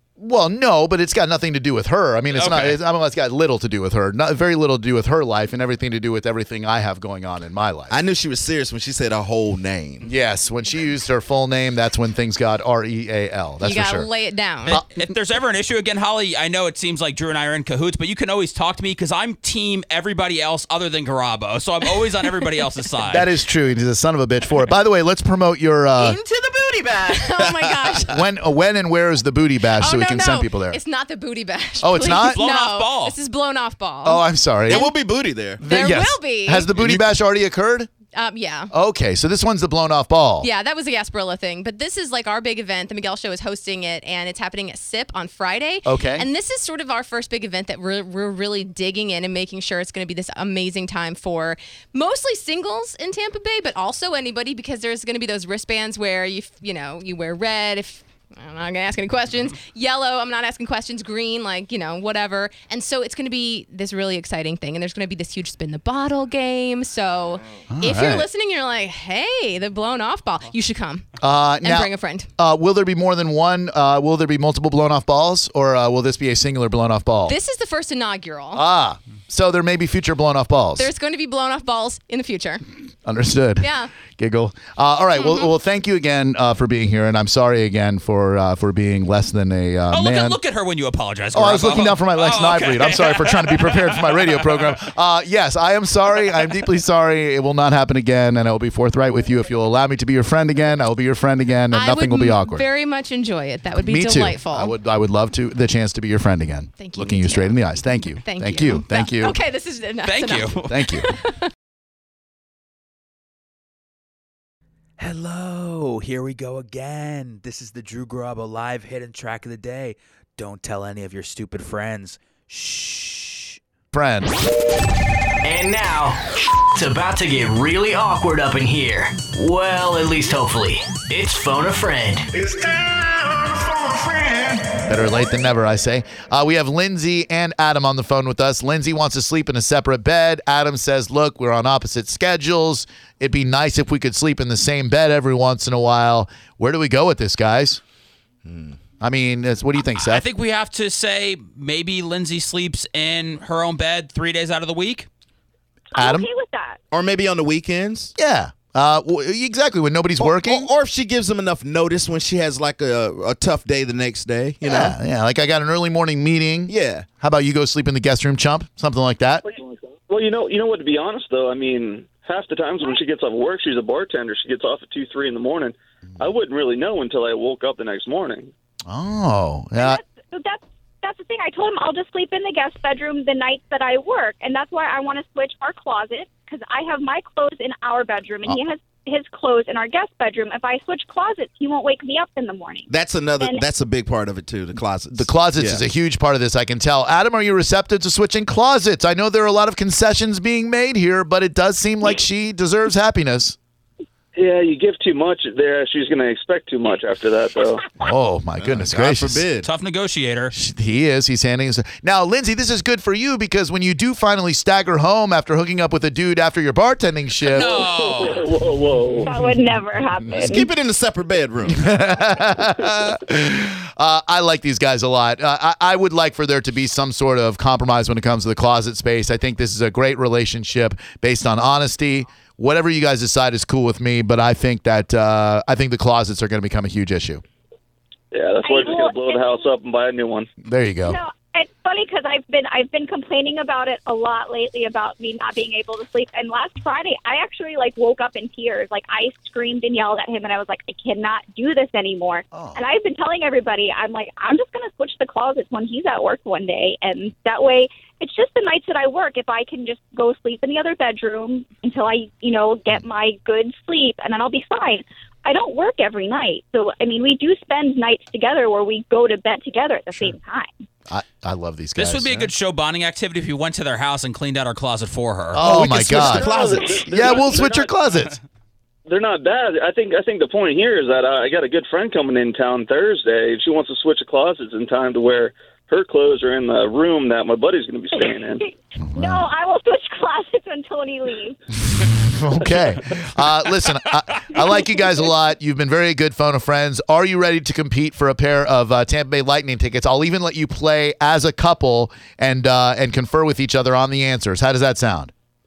Well, no, but it's got nothing to do with her. I mean, it's not. Okay. It's, I mean, it's got little to do with her. Not very little to do with her life, and everything to do with everything I have going on in my life. I knew she was serious when she said her whole name. yes, when she used her full name, that's when things got R E A L. That's you for gotta sure. Uh, lay it down. if there's ever an issue again, Holly, I know it seems like Drew and I are in cahoots, but you can always talk to me because I'm team everybody else other than Garabo, so I'm always on everybody else's side. that is true. He's a son of a bitch for it. By the way, let's promote your uh, Into the booty bag. oh my gosh. when uh, when and where is the booty bash oh so no, we can no. send people there. It's not the booty bash. Oh, it's please. not? Blown no, off ball. This is blown off ball. oh, I'm sorry. There will be booty there. There Yes. will be. Has the booty bash already occurred? um, yeah. Okay, so this one's the blown off ball. Yeah, that was a Gasparilla thing. But this is like our big event. The Miguel Show is hosting it, and it's happening at SIP on Friday. Okay. And this is sort of our first big event that we're, we're really digging in and making sure it's going to be this amazing time for mostly singles in Tampa Bay, but also anybody because there's going to be those wristbands where you, f- you know, you wear red if. I'm not gonna ask any questions. Mm-hmm. Yellow, I'm not asking questions. Green, like, you know, whatever. And so it's gonna be this really exciting thing. And there's gonna be this huge spin the bottle game. So if you're right. listening, you're like, hey, the blown off ball. You should come Uh, and now- bring a friend. Uh, will there be more than one? Uh, will there be multiple blown off balls, or uh, will this be a singular blown off ball? This is the first inaugural. ah, so there may be future blown off balls. There's going to be blown off balls in the future. Understood. Yeah. Mm-hmm. Giggle. Uh, all right, Well, well, thank you again uh, for being here, and I'm sorry again for uh, for being less than a uh, Oh, look man. at, look at her when you apologize. Oh, I was Garabo. looking down for my Lex Oh, okay. Nybreed. I'm sorry for trying to be prepared for my radio program. Uh, yes, I am sorry. I'm deeply sorry. It will not happen again, and I will be forthright with you. If you'll allow me to be your friend again, I will be your friend again, and I nothing will would be awkward. Very much enjoy it. That would be me delightful. too. I would. I would love to the chance to be your friend again. Thank you, Looking me you too. straight in the eyes. Thank you. Thank, Thank you. you. Thank you. Okay, this is enough. Thank enough. you. Thank you. Hello, here we go again. This is the Drew Garabo live hidden track of the day. Don't tell any of your stupid friends. friend. And now, it's about to get really awkward up in here. Well, at least hopefully. It's Phone a Friend. It's time to phone a friend. Better late than never, I say. Uh, we have Lindsay and Adam on the phone with us. Lindsay wants to sleep in a separate bed. Adam says, Look, we're on opposite schedules. It'd be nice if we could sleep in the same bed every once in a while. Where do we go with this, guys? I mean, it's, what do you think, Seth? I think we have to say maybe Lindsay sleeps in her own bed three days out of the week. Adam? with that. Or maybe on the weekends. Yeah. Uh, exactly. When nobody's working. oh, Or, if she gives them enough notice when she has like a, a tough day the next day, you yeah, know? yeah. Like I got an early morning meeting. Yeah. How about you go sleep in the guest room, chump? Something like that. Well, you know, you know what? To be honest, though, I mean, half the times when she gets off work, she's a bartender. She gets off at two, three in the morning. I wouldn't really know until I woke up the next morning. Oh, yeah. So that's that's the thing. I told him I'll just sleep in the guest bedroom the nights that I work, and that's why I want to switch our closet because I have my clothes in our bedroom and he has his clothes in our guest bedroom. If I switch closets, he won't wake me up in the morning. That's another, And- that's a big part of it too, the closets. The Closets is a huge part of this, I can tell. Adam, are you receptive to switching closets? I know there are a lot of concessions being made here, but it does seem like she deserves happiness. Yeah, you give too much there. She's going to expect too much after that, though. Oh Uh, my goodness God gracious! forbid. Tough negotiator. He is. He's handing us now, Lindsay. This is good for you because when you do finally stagger home after hooking up with a dude after your bartending shift, No. whoa, whoa. That would never happen. Just keep it in a separate bedroom. Uh, I like these guys a lot. Uh, I, I would like for there to be some sort of compromise when it comes to the closet space. I think this is a great relationship based on honesty. Whatever you guys decide is cool with me, but I think that uh, I think the closets are going to become a huge issue. Yeah, that's why she's going to blow the house up and buy a new one. There you go. No, it's funny because I've been I've been complaining about it a lot lately about me not being able to sleep. And last Friday, I actually like woke up in tears. Like I screamed and yelled at him, and I was like, I cannot do this anymore. And I've been telling everybody, I'm like, I'm just gonna switch the closets when he's at work one day, and that way. It's just the nights that I work. If I can just go sleep in the other bedroom until I, you know, get my good sleep, and then I'll be fine. I don't work every night, so I mean, we do spend nights together where we go to bed together at the same time. I, I love these guys. This would be a good show bonding activity if you went to their house and cleaned out her closet for her. Oh, my God! closets. Yeah, we'll switch your closets. They're not bad. I think I think the point here is that uh, I got a good friend coming in town Thursday, and she wants to switch the closets in time to where her clothes are in the room that my buddy's going to be staying in. No, I will switch closets when Tony leaves. okay. Uh, listen, I, I like you guys a lot. You've been very good phone of friends. Are you ready to compete for a pair of uh, Tampa Bay Lightning tickets? I'll even let you play as a couple and uh, and confer with each other on the answers. How does that sound?